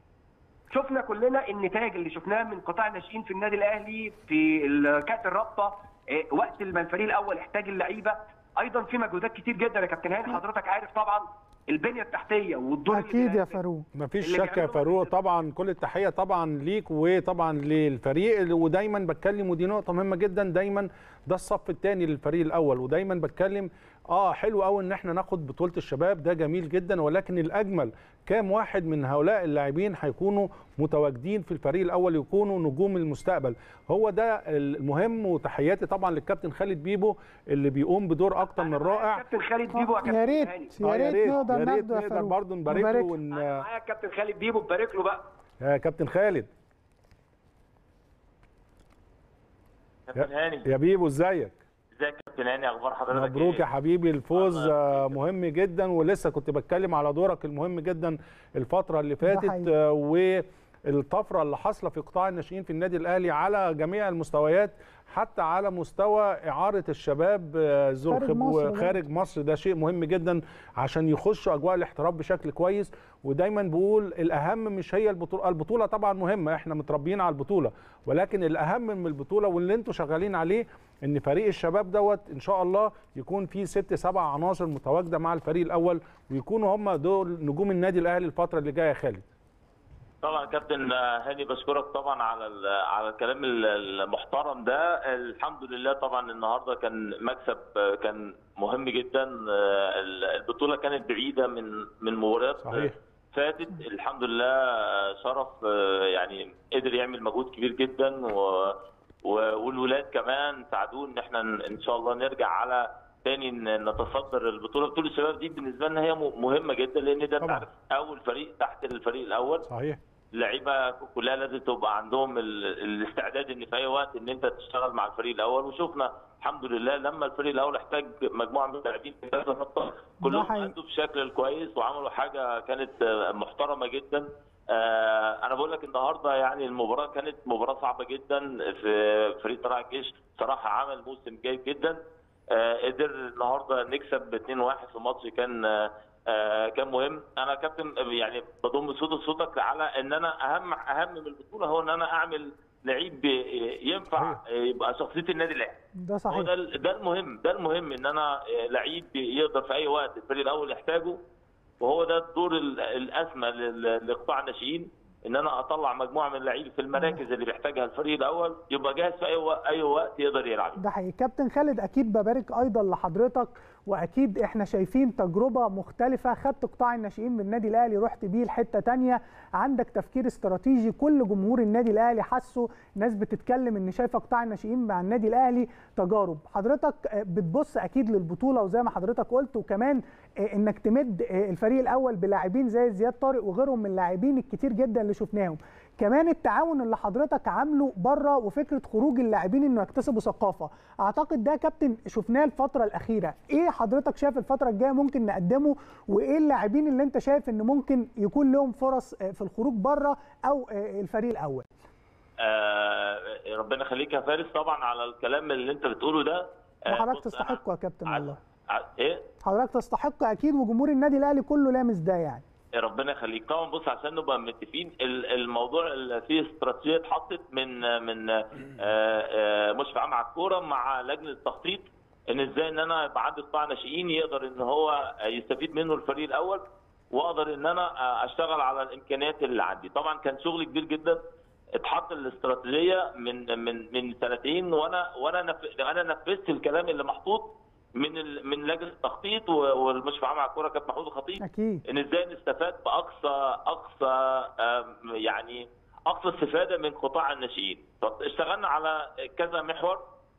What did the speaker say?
شفنا كلنا النتائج اللي شفناها من قطاع الناشئين في النادي الأهلي في كأس الرابطة. وقت ما الفريق الأول احتاج اللعيبة. أيضا في مجهودات كتير جدا يا كابتن هاني. حضرتك عارف طبعا البنية التحتية والدور أكيد يا فاروق. مفيش شك يا فاروق. طبعا كل التحية طبعا ليك وطبعا للفريق اللي- ودايما بتكلم ودي نقطة مهمة جدا دايما ده الصف الثاني للفريق الأول ودايما بتكلم آه حلو قوي إن إحنا ناخد بطولة الشباب ده جميل جدا ولكن الأجمل كام واحد من هؤلاء اللاعبين هيكونوا متواجدين في الفريق الأول يكونوا نجوم المستقبل. هو ده المهم وتحياتي طبعا للكابتن خالد بيبو اللي بيقوم بدور أكتر من رائع. كابتن خالد بيبو يا يا كابتن ريت. يا آه، ريت نقدر يا ريت نقدر فاروق. برضه نبارك له نبارك. ون... معايا الكابتن خالد بيبو ببارك له بقى. يا كابتن خالد. كابتن هاني. يا بيبو إزيك؟ ازيك يا كابتن هاني أخبار حضرتك مبروك إيه؟ يا حبيبي الفوز آه، مهم جدا ولسه كنت بتكلم على دورك المهم جدا الفترة اللي فاتت. آه، والطفرة اللي حاصلة في قطاع الناشئين في النادي الأهلي على جميع المستويات حتى على مستوى إعارة الشباب آه، ذو خارج الخب- مصر ده. خارج مصر. ده شيء مهم جدا عشان يخشوا أجواء الاحتراف بشكل كويس. ودايما بقول الأهم مش هي البطوله البطولة طبعا مهمة إحنا متربيين على البطولة. ولكن الأهم من البطولة واللي أنتوا شغالين عليه إن فريق الشباب دوت إن شاء الله يكون فيه ست سبع عناصر متواجدة مع الفريق الأول ويكونوا هم دول نجوم النادي الأهلي الفترة اللي جاية يا خالد. طبعا كابتن هاني بشكرك طبعا على على الكلام ال- المحترم ده. الحمد لله طبعا النهارده كان مكسب كان مهم جدا. ال- البطولة كانت بعيدة من من مباريات صحيح. فاتت. الحمد لله شرف يعني قدر يعمل مجهود كبير جدا. و والولاد كمان ساعدوه إن إحنا إن شاء الله نرجع على تاني نتصدر البطولة. بطولة الشباب دي بالنسبة لنا هي مهمة جدا لأن ده أول فريق تحت الفريق الأول. صحيح. اللعيبه كلها لازم تبقى عندهم ال- الاستعداد إن في أي وقت إن أنت تشتغل مع الفريق الأول. وشفنا الحمد لله لما الفريق الأول احتاج مجموعة من اللاعبين في كذا نقطة كلهم. ادوا بشكل كويس وعملوا حاجة كانت محترمة جدا. آه، أنا بقول لك النهارده يعني المباراة كانت مباراة صعبة جدا في فريق طلائع الجيش. صراحة عمل موسم جيد جدا. آه، قدر النهارده نكسب 2-1 في ماتش كان آه، كان مهم. أنا كابتن يعني بضم صوت صوتك على إن أنا اهم أهم من البطولة هو إن أنا أعمل لعيب ينفع يبقى شخصية النادي الأهلي. ده صحيح. ده ده المهم. ده المهم إن أنا لعيب يقدر في أي وقت الفريق الأول يحتاجه. وهو ده الدور ال- الاسمى لقطاع الناشئين. إن أنا أطلع مجموعة من اللعيبة في المراكز اللي بيحتاجها الفريق الأول. يبقى جاهز في أي وقت أي وقت يقدر يلعب. ده حقيقي. كابتن خالد أكيد ببارك أيضا لحضرتك. واكيد إحنا شايفين تجربة مختلفة. خدت قطاع الناشئين من النادي الأهلي رحت بيه لحتة تانية. عندك تفكير استراتيجي كل جمهور النادي الأهلي حسه ناس بتتكلم إن شايفة قطاع الناشئين مع النادي الأهلي تجارب. حضرتك آه، بتبص أكيد للبطولة وزي ما حضرتك قلت وكمان آه، إنك تمد آه، الفريق الأول بلاعبين زي زياد طارق وغيرهم من اللاعبين الكتير جدا اللي شفناهم. كمان التعاون اللي حضرتك عامله بره وفكرة خروج اللاعبين إنه يكتسبوا ثقافة. أعتقد ده كابتن شفناه الفترة الأخيرة. إيه حضرتك شايف الفترة الجاية ممكن نقدمه؟ وإيه اللاعبين اللي أنت شايف إن ممكن يكون لهم فرص آه، في الخروج بره أو آه، الفريق الأول؟ آه ربنا يخليك يا فارس. طبعا على الكلام اللي أنت بتقوله ده آه، أنا تستحقه يا كابتن والله. إيه؟ حضرتك تستحق أكيد وجمهور النادي الأهلي كله لامس ده يعني. ربنا يخليك طبعا بص عشان نبقى متفقين ال- الموضوع اللي فيه استراتيجية اتحطت من من آه، آه، مشرف عام على الكورة مع لجنة التخطيط إن إزاي إن أنا يبقى عندي قطاع ناشئين يقدر إن هو يستفيد منه الفريق الأول وأقدر إن أنا أشتغل على الإمكانيات اللي عندي طبعا كان شغل كبير جدا اتحط الاستراتيجية من من من سنتين وأنا وأنا. أنا نفذت الكلام اللي محطوط من ال... من لجنة التخطيط والمشرف العام على الكورة كابتن محمود الخطيب. أكيد. إن إزاي نستفاد باقصى اقصى يعني أقصى استفادة من قطاع الناشئين. اشتغلنا على كذا محور.